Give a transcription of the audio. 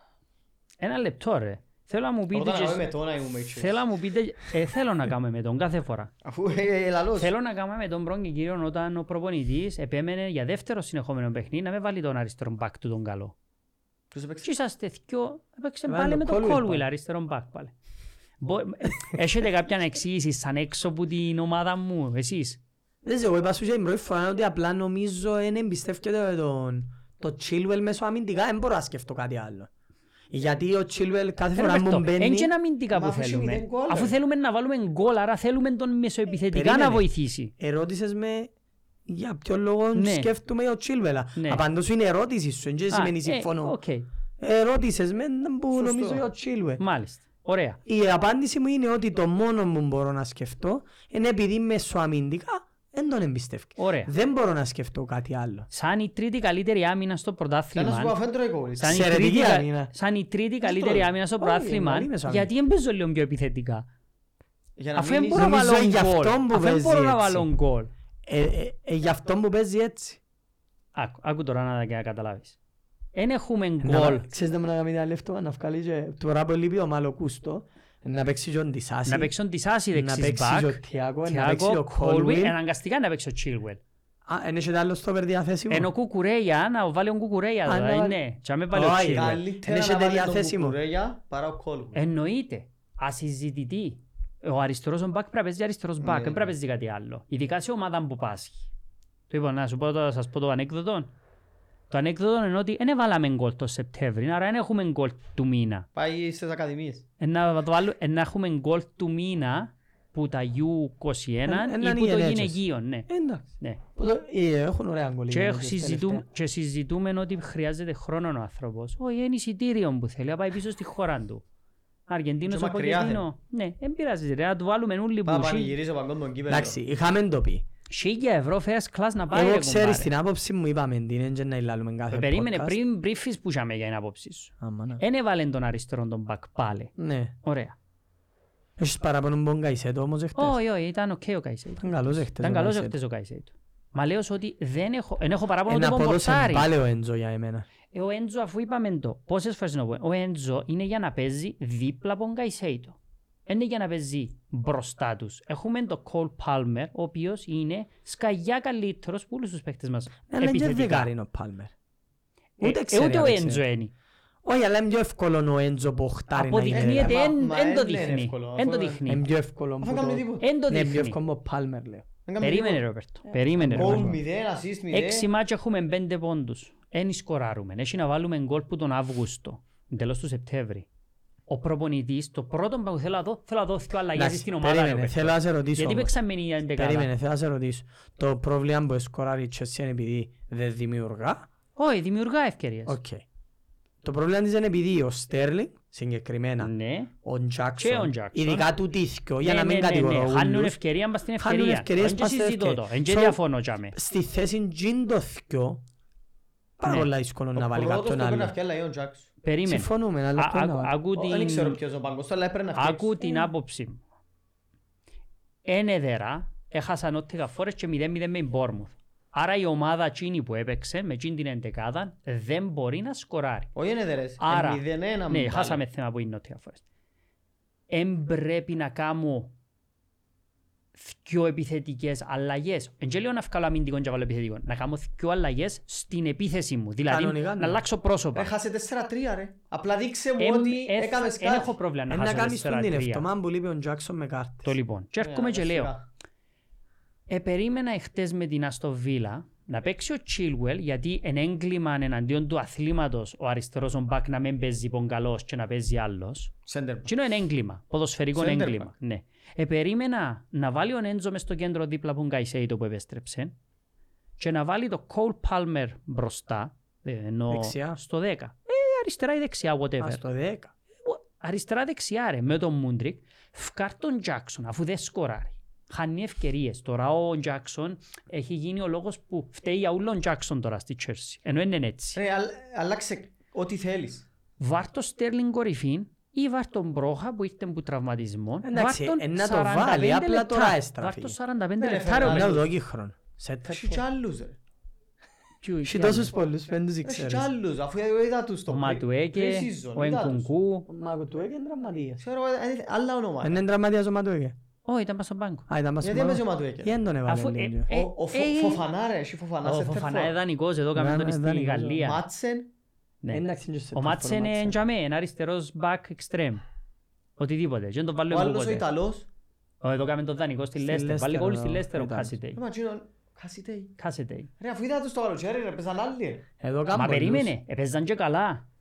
Ένα λεπτό ρε. Θέλω να μου πείτε... Όταν και- αγάπη με το να ήμουν με Θέλω να μου πείτε... Ε, θέλω να κάνουμε με τον κάθε φορά. Αφού ε, ε, λαλός. Θέλω να κάνουμε με τον πρώην κύριο όταν ο προπονητής επέμενε για δεύτερο συνεχόμενο παιχνίδι να με βάλει τον αριστερό μπακ του τον καλό. Τους έπαιξε. Και είσαστε θκυο, έπαιξε Βάλε πάλι τον με τον Colwell Colwell πάλι. αριστερό μπακ πάλι. Μπο- ε, Έχετε κάποια εξήγηση σαν έξω από την ομάδα μου, εσείς. Δεν ξέρω, εγώ είπα σου και την πρώτη φορά ότι απλά νομίζω εν εμπιστεύκεται τον, το Chilwell μέσω αμυντικά, δεν μπορώ να σκεφτώ κάτι άλλο. Γιατί ο Chilwell κάθε φορά μου Εν μπαίνει... και να μην τι Μα κάπου αφού έχει θέλουμε. μηδέν γκολ, Αφού ρε. θέλουμε να βάλουμε γκολ, άρα θέλουμε τον μεσοεπιθετικά να περίμενε. βοηθήσει. Ερώτησες με για ποιο λόγο Ναι. σκέφτομαι ο Chilwell. Ναι. Απαντώ σου είναι ερώτηση σου, δεν Α, σημαίνει ε, συμφωνώ. οκ, Ερώτησες με που Σωστό. νομίζω για ο Chilwell. Μάλιστα. Ωραία. Η απάντηση μου είναι ότι το μόνο που μπορώ να σκεφτώ είναι επειδή μεσοαμυντικά δεν τον εμπιστεύκει. Ωραία. Δεν μπορώ να σκεφτώ κάτι άλλο. Σαν η τρίτη καλύτερη άμυνα στο Θέλω να σου πω πρωτάθλημα. αφού δεν τρώει γκολ. Σαν η Εξαιρετική τρίτη κα- άμυνα. Σαν η τρίτη Δεν καλύτερη τρώει. άμυνα στο Όχι, πρωτάθλημα. εμαλή μεσοαμυνα. Γιατί δεν παίζω λίγο πιο επιθετικά. Για να Αφού δεν μείνεις- μπορώ να νομίζω βάλω είναι γι' γκολ. αυτόν που Αφού δεν παίζει μπορώ να έτσι. βάλω γκολ. Ε, ε, ε, γι' αυτό που παίζει έτσι. Άκου, άκου τώρα να, να καταλάβεις. Εν έχουμε Γκολ. γκολ. Ξέρεις να μου να κάνει ένα λεπτό, να βγάλει και τώρα που λείπει ο Μάλο Κούστο, να παίξει και ο Ντισάση, Να παίξουν τις άσοι να δεξις παίξει και ο μπακ. Τιάκο, να παίξει και Τιάκο, ο Κόλουι, Κόλουι. αναγκαστικά να παίξει ο Τσίλουελ. Α, εν έχετε άλλο στόπερ διαθέσιμο. Ενώ κουκουρέια, να βάλει ο κουκουρέια Α, Λοιπόν. να τώρα, βάλει- ναι. Τι άμε βάλει ο Όχι, Chilwell. καλή. Καλύτερα Εν έχετε να βάλει τον διαθέσιμο. Κουκουρέλια παρά ο Ε. Κόλου. Εννοείται. Ασυζητητή. Ο αριστερός ο μπακ πρέπει να παίζει αριστερός μπακ, Ναι. δεν πρέπει να παίζει κάτι άλλο. Ειδικά σε ομάδα που πάσχει. Το είπα να σου πω, το, σας πω το ανέκδοτο. Το ανέκδοτο είναι ότι δεν βάλαμε γκολ το Σεπτέμβρη, άρα δεν έχουμε γκολ του μήνα. Πάει στις ακαδημίες. Ε, Να, το βάλω, ε, να έχουμε γκολ του μήνα που τα U21 Ε, έναν ή που το γενέτσες. γυναικείο, ναι. Εντάξει. ναι. Που το- ε, Έχουν ωραία γκολ. οι Και, γυναίκες συζητούμε, τελευταία. και συζητούμε ότι χρειάζεται χρόνο ο άνθρωπο. Όχι, είναι εισιτήριο που θέλει, να πάει πίσω στη χώρα του. Αργεντίνο Και ο μακριά Ποκετίνο. Ναι, δεν πειράζει. Ρε, να του βάλουμε όλοι Πάμε που. να πανηγυρίσω παγκόν τον κύπελλο. Εντάξει, είχαμε το πει. Σίγια ευρώ first class να πάει. Εγώ ρε, ξέρεις κουμπάρε. την άποψη μου είπαμε την, δεν και να ηλάλουμε κάθε podcast. Περίμενε πριν μπρίφεις που είχαμε για την άποψή σου. Άμα, να. Εν έβαλε τον αριστερόν τον μπακ πάλι. Ναι. Ωραία. Έχεις παραπάνω από τον Καϊσέτο όμως εχθές. Όχι, όχι, ήταν οκ ο Καϊσέιτ. Ήταν καλός εχθές. Ήταν ο καλός Καϊσέτο. εχθές ο Καϊσέιτ. Μα λέω σου ότι δεν έχω, εν έχω παράπονο Ένα ότι τον απόδοσε πορτάρι. πάλι ο Έντζο για εμένα. Ε, ο Έντζο αφού είπαμε το, πόσες φορές να πω, ο Έντζο είναι για να παίζει δίπλα από τον Καϊσέιτο. Είναι για να παίζει μπροστά τους. Έχουμε τον Κολ Πάλμερ, ο οποίος είναι σκαγιά καλύτερος που όλους τους παίχτες μας Ε, Αλλά είναι και επιθετικά. δεκάρι είναι ο Πάλμερ. Ε, Ούτε ε, ξέρει ούτε αν ο ξέρει. Έντζο είναι. Όχι, αλλά είναι πιο εύκολο ο Έντζο που οχτάρει να γίνει. είναι Αποδεικνύεται, δεκάρι. δεκάρι. εν- Μα- εν το μα δεν είναι δείχνει. εύκολο. Εν το Αυτό Είναι δείχνει. πιο εύκολο. που Αφού το- κάνουμε τίποτα. Εν το Ναι, πιο δείχνει. εύκολο ο Πάλμερ λέω. Δεν κάνουμε Ε, Περίμενε τίποτα. Ρόπερτο, περίμενε Γκολ Ρόπερτο. μηδέν, assist μηδέν. Έξι μάτια έχουμε πέντε πόντους. Εν σκοράρουμε. Έχει να βάλουμε γκολ που τον Αύγουστο, τέλος του Σεπτέμβρη. Ο προπονητής, το πρώτο που θέλω να δω, θέλω να δω δύο αλλαγές Εντάξει, στην ομάδα. περίμενε, Ρόπερτο. θέλω να σε ρωτήσω Γιατί όμως. παίξαμε η εντεκάδα. Περίμενε, θέλω να σε ρωτήσω. Το πρόβλημα που σκοράρει η Chelsea είναι επειδή δεν δημιουργά. Όχι, δημιουργά ευκαιρίες. Οκ. Το πρόβλημα της είναι επειδή ο Στέρλινγκ, συγκεκριμένα, Ναι. ο Τζάκσον, Jackson. ειδικά του τύθκιο, για Ναι, να ναι, μην ναι, ναι. κατηγορώ Χάνουν ούλους. ευκαιρία, μπας στην Χάνουν ευκαιρία. ευκαιρίες, Εν και μπας στην συζητώ ευκαιρία. το, εν και So- διαφωνώ για με. Στη θέση τζιν το θκιο, πάρα Ναι. πολλά δύσκολο Ο να βάλει πρώτος κάποιον που έπαιρνε άλλο. αυτιά, λέει, ο Τζάκς. Περίμενε. Συμφωνούμε, Α, αλλά αυτό να άκου- βάλει. Ακού Ο- Δεν ξέρω την- ποιος ο παγκός, αλλά έπαιρνε αυτιά. Ακού την ε. άποψη μου. Ένεδερα, έχασαν ό,τι φορές και 0-0 με Μπόρμουθ. Άρα η ομάδα εκείνη που έπαιξε με εκείνη την εντεκάδα δεν μπορεί να σκοράρει. Όχι είναι δερές. Άρα, Μηδέν-ένα μου ναι, βάλε. χάσαμε θέμα που είναι ότι αφορές. Εν πρέπει να κάνω πιο επιθετικές αλλαγές. Εν και λέω να βγάλω αμυντικό και να βάλω επιθετικό. Να κάνω πιο αλλαγές στην επίθεση μου. Δηλαδή Κανονικά, ναι. να αλλάξω πρόσωπα. Έχασε 4-3 ρε. Απλά δείξε μου Εμ- ότι ε- έκαμες εν έχω κάτι. πρόβλημα να Ε, Να χάσω κάνεις τον την 4-3. εβδομάδα που λείπει ο Τζάκσον με κάρτες. Το λοιπόν. Και έρχομαι Ε, Ναι, και σιγά. λέω. Επερίμενα Ε, εχθές με την Αστο Βίλα να παίξει ο Chilwell γιατί εν έγκλημα εναντίον του αθλήματος ο αριστερός ο μπακ να μην παίζει πονκαλός και να παίζει άλλος. Center back. Τι είναι έγκλημα, ποδοσφαιρικό Center έγκλημα. back. Ναι. Επερίμενα να βάλει ο Νέντζο μες στο κέντρο δίπλα από τον Καϊσέιτο που επέστρεψε και να βάλει το Cole Palmer μπροστά, ε, εννοώ Δεξιά. στο 10. Ε, αριστερά ή δεξιά, whatever. Α, στο 10. αριστερά-δεξιά ρε, με τον Μούντρικ, φκάρ τον Τζάκσον αφού δεν σκοράρει. Χάνει ευκαιρίες. Τώρα ο Τζάκσον έχει γίνει ο λόγος που φταίει για ούλον Τζάκσον τώρα στη Τσέρσι. Ενώ είναι Ε. έτσι. Ρε, αλ- αλλάξε ό,τι θέλεις. Βάρ το Στέρλιν κορυφήν ή βάρ τον Μπρόχα που ήρθε που τραυματισμό. Εντάξει, βάρ τον ε, να το 45 βάλει, απλά λεπτά. τώρα έστραφη. Βάρ το 45 Ναι, λεπτά ρε. ρε, ο Είναι ναι. Μπρόχα. οδόγυχρον. Σε Ε, Έχει κι τέτοιο. άλλους ρε. Κι- Έχει κι τόσους άλλο. πολλούς, πέντους Έχει κι ήξερες. άλλους, αφού είδα τους Ο το Ματουέκε, pre-season, ο είδα τους. Εγκουγκού. Μα του έγινε τραυματίας. Ξέρω, ε, άλλα ονόματα. ναι, Είναι ναι, τραυματίας ο Ματουέγε. Όχι, ήταν πάνω στον πάγκο. Α, ήταν μας Γιατί θυμάμαι. έπαιζε ο Ματουέκε. Γιατί δεν τον έβαλε Αφού, ε, λίγο. ε, Ο- Ο Φο- ε, Φοφανά ρε, έχει Φοφανά Ο σε Φοφανά τερφόρ. ήταν δανεικός, εδώ κάμεν Ναι, τον ναι, στη δανεικός. Γαλλία. Μάτσεν, Ναι. Εντάξει, είναι και σε Ο Μάτσε τροφόρο, είναι Μάτσε. για μένα, αριστερός back extreme. Οτιδήποτε, και δεν τον ο βάλω εγώ άλλος ο ποτέ. Ιταλός. Ο, Εδώ κάμε τον Δανικό στη Στη Λέστερ, βάλει Leicester, κόλλη στη ο Λέστερ ο Ιταλός. Κάσιτεϊ. Ε, μα τσίνον, Κασιτέι. Κάσιτεϊ. Ρε, αφού είδα τους το καλοκαίρι ρε, παίζαν άλλοι ρε. Εδώ κάμουν Μα πολλούς. περίμενε, έπαιζαν και καλά.